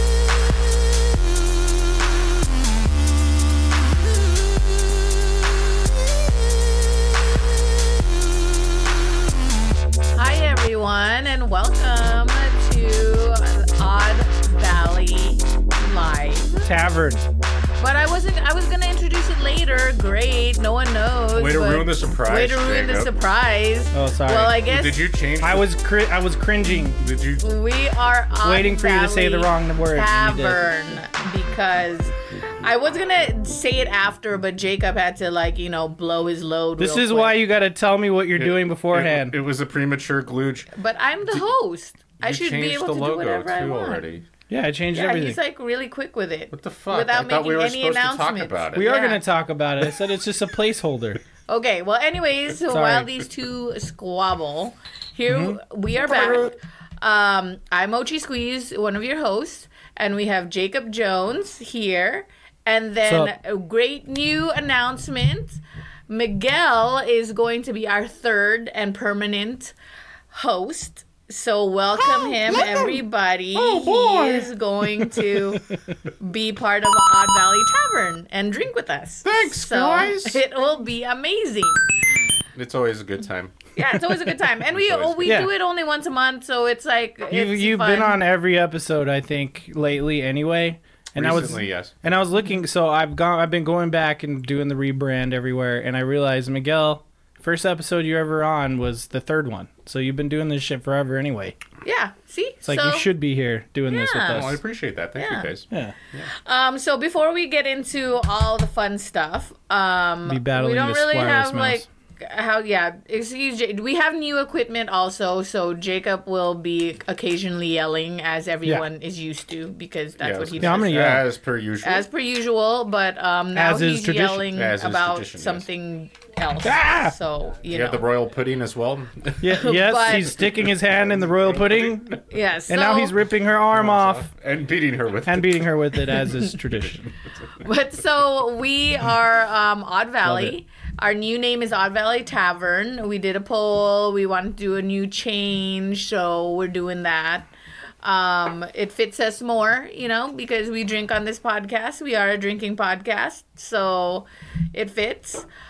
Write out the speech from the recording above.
Hi, everyone, and welcome to Odd Valley Live. Tavern. But I wasn't. I was gonna introduce it later. Great. No one knows. Way to but- ruin the surprise. Way to ruin the Jacob. surprise. Oh, sorry. Well, I guess Did you change? I the- was cri- I was cringing. Did you? we are Odd Waiting for you to say the Valley wrong word, and you did. Tavern because. I was gonna say it after, but Jacob had to like you know blow his load. This real is quick. why you got to tell me what you're doing beforehand. It, it was a premature glooch. But I'm the host. I You should be changed able the to logo do whatever too I want. already. yeah, I changed Yeah, everything. he's like really quick with it. What the fuck? Without I thought making we were any supposed to talk announcements. about it. we are yeah. going to talk about it. I said it's just a placeholder. Okay, well, anyways, so Sorry. while these two squabble, here we are back. Um, I'm Ochi Squeeze, one of your hosts, and we have Jacob Jones here. And then Sup? a great new announcement Miguel is going to be our third and permanent host. So welcome him, everybody. boy. He is going to be part of Odd Valley Tavern and drink with us. Thanks, so guys. It will be amazing. It's always a good time. Yeah, it's always a good time, and we It's always we good. do Yeah. it only once a month, so it's like You it's you've fun. been on every episode I think lately anyway. And Recently, I was yes. and I was looking so I've gone I've been going back and doing the rebrand everywhere and I realized Miguel first episode you ever on was the third one. So you've been doing this shit forever anyway. Yeah, see, It's like so, you should be here doing this with Yeah. us. Well, Oh, I appreciate that. Thank Yeah. you guys. yeah. Um, so before we get into all the fun stuff, um, Be battling we don't this really wireless have mouse. like how yeah. Excuse, Ja- we have new equipment also, so Jacob will be occasionally yelling as everyone is used to because that's I what was he gonna I'm does. gonna say, yell. As per usual. As per usual, but um, now As is he's tradition. yelling As is about tradition, yes. something else. Ah! So you you know, have the royal pudding as well. Yeah, yes, But- he's sticking his hand in the royal pudding, and yeah. So, now he's ripping her arm off Uh, and beating her with. and beating her with it, as is tradition. But so we are um, Odd Valley. Our new name is Odd Valley Tavern. We did a poll. We want to do a new change, so we're doing that. Um, it fits us more, you know, because we drink on this podcast. We are a drinking podcast, so it fits.